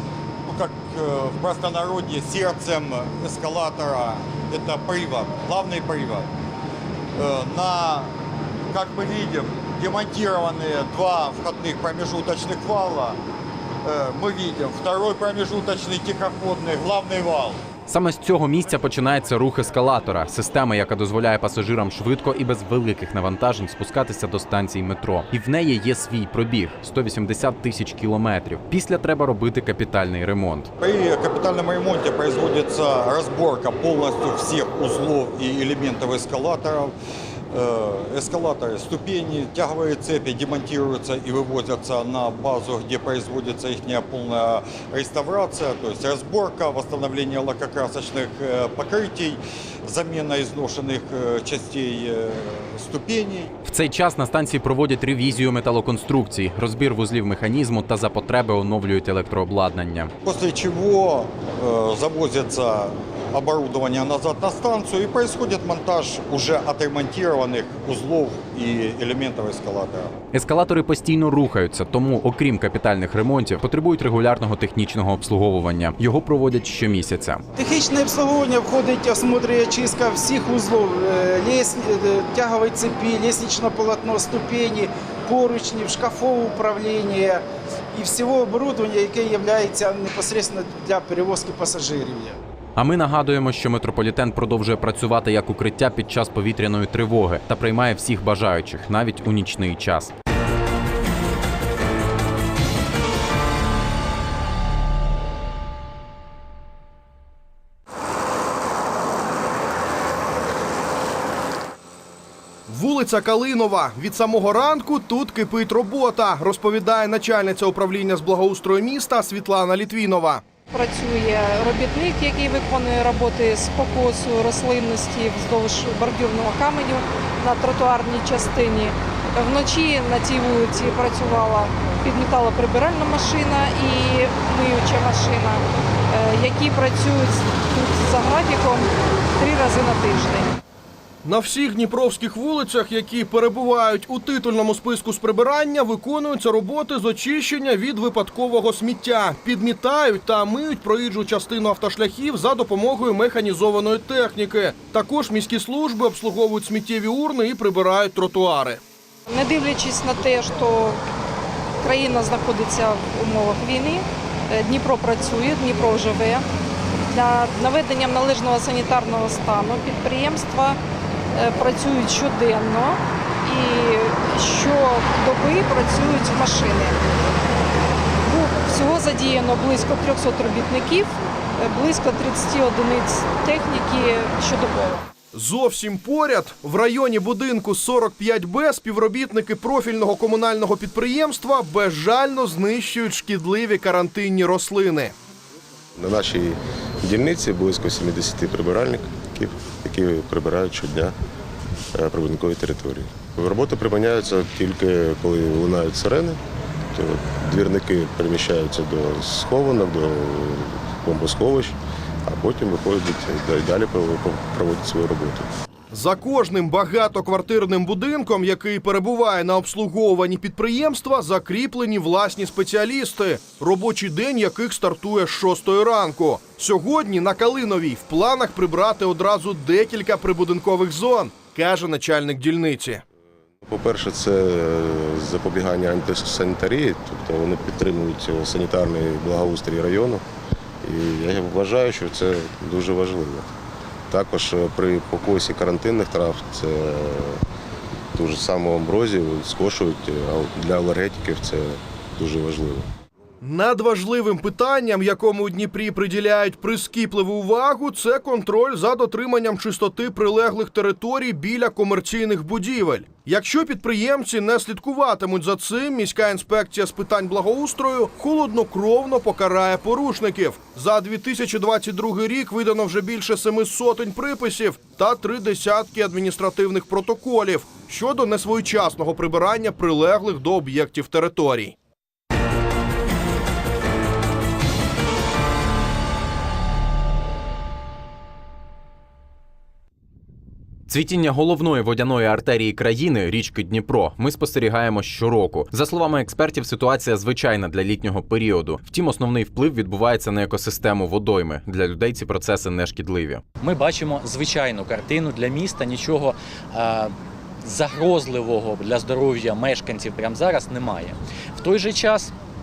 ну как э, в простонародье, сердцем эскалатора. Это привод, главный привод. Э, На, как мы видим, демонтированные два входных промежуточных вала. Мы видим второй промежуточный тихоходный, главный вал. Саме з цього місця починається рух ескалатора, система, яка дозволяє пасажирам швидко і без великих навантажень спускатися до станції метро. І в неї є свій пробіг 180 тисяч кілометрів. Після треба робити капітальний ремонт. При капітальному ремонті відбувається розборка повністю всіх узлов і елементів эскалаторов. Е, ескалатори ступені тяговые цепі демонтируются і вивозяться на базу, де производится їхня повна реставрація. Тобто, розборка, встановлення лакокрасочних е, лакокрасочных заміна замена изношенных е, частей ступеней. В цей час на станції проводять ревізію металоконструкцій, розбір вузлів механізму та за потреби оновлюють електрообладнання. Після чого завозяться оборудование назад на станцию и происходит монтаж уже отремонтированных узлов і елементів ескалатора. Ескалатори постійно рухаються, тому, окрім капітальних ремонтів, потребують регулярного технічного обслуговування. Його проводять щомісяця. Технічне обслуговування входить осмотр і очистка всіх узлов, е, лес, тягової цепі, лісничне полотно, ступені, поручнів, шкафове управління і всього оборудовання, яке є непосредственно для перевозки пасажирів. А ми нагадуємо, що метрополітен продовжує працювати як укриття під час повітряної тривоги та приймає всіх бажаючих, навіть у нічний час. Вулиця Калинова. Від самого ранку тут кипить робота, розповідає начальниця управління з благоустрою міста Світлана Літвінова. Працює робітник, який виконує роботи з покосу рослинності вздовж бордюрного каменю на тротуарній частині. Вночі на цій вулиці працювала підметалоприбиральна машина і миюча машина, е, які працюють тут за графіком три рази на тиждень. На всіх дніпровських вулицях, які перебувають у титульному списку з прибирання, виконуються роботи з очищення від випадкового сміття, підмітають та миють проїжджу частину автошляхів за допомогою механізованої техніки. Також міські служби обслуговують сміттєві урни і прибирають тротуари. Не дивлячись на те, що країна знаходиться в умовах війни, е, Дніпро працює, Дніпро живе. Для наведення належного санітарного стану підприємства працюють щоденно і щодоби працюють машини. Всього задіяно близько 300 робітників, е, близько 30 одиниць техніки щодобово. Зовсім поряд в районі будинку 45Б співробітники профільного комунального підприємства безжально знищують шкідливі карантинні рослини. На нашій дільниці близько 70 прибиральників, які прибирають щодня е, прибудинкові території. Роботи припиняються тільки коли лунають сирени, то двірники переміщаються до схованок, до бомбосховищ, а потім виходять і далі проводять свою роботу. За кожним багатоквартирним будинком, який перебуває на обслуговуванні підприємства, закріплені власні спеціалісти, робочий день яких стартує з 6 ранку. Сьогодні на Калиновій в планах прибрати одразу декілька прибудинкових зон, каже начальник дільниці. По-перше, це е, запобігання антисанітарії, тобто вони підтримують санітарний благоустрій району. І я вважаю, що це дуже важливо. Також е, при покосі карантинних трав це ту ж саму амброзію скошують е, а для алергетиків це дуже важливо. Надважливим питанням, якому у Дніпрі приділяють прискіпливу увагу, це контроль за дотриманням чистоти прилеглих територій біля комерційних будівель. Якщо підприємці не слідкуватимуть за цим, міська інспекція з питань благоустрою холоднокровно покарає порушників. За 2022 рік видано вже більше семи сотень приписів та три десятки адміністративних протоколів щодо несвоєчасного прибирання прилеглих до об'єктів територій. Цвітіння головної водяної артерії країни річки Дніпро ми спостерігаємо щороку. За словами експертів, ситуація звичайна для літнього періоду. Втім, основний вплив відбувається на екосистему водойми. Для людей ці процеси не шкідливі. Ми бачимо звичайну картину для міста, нічого е, загрозливого для здоров'я мешканців прямо зараз немає. В той же час.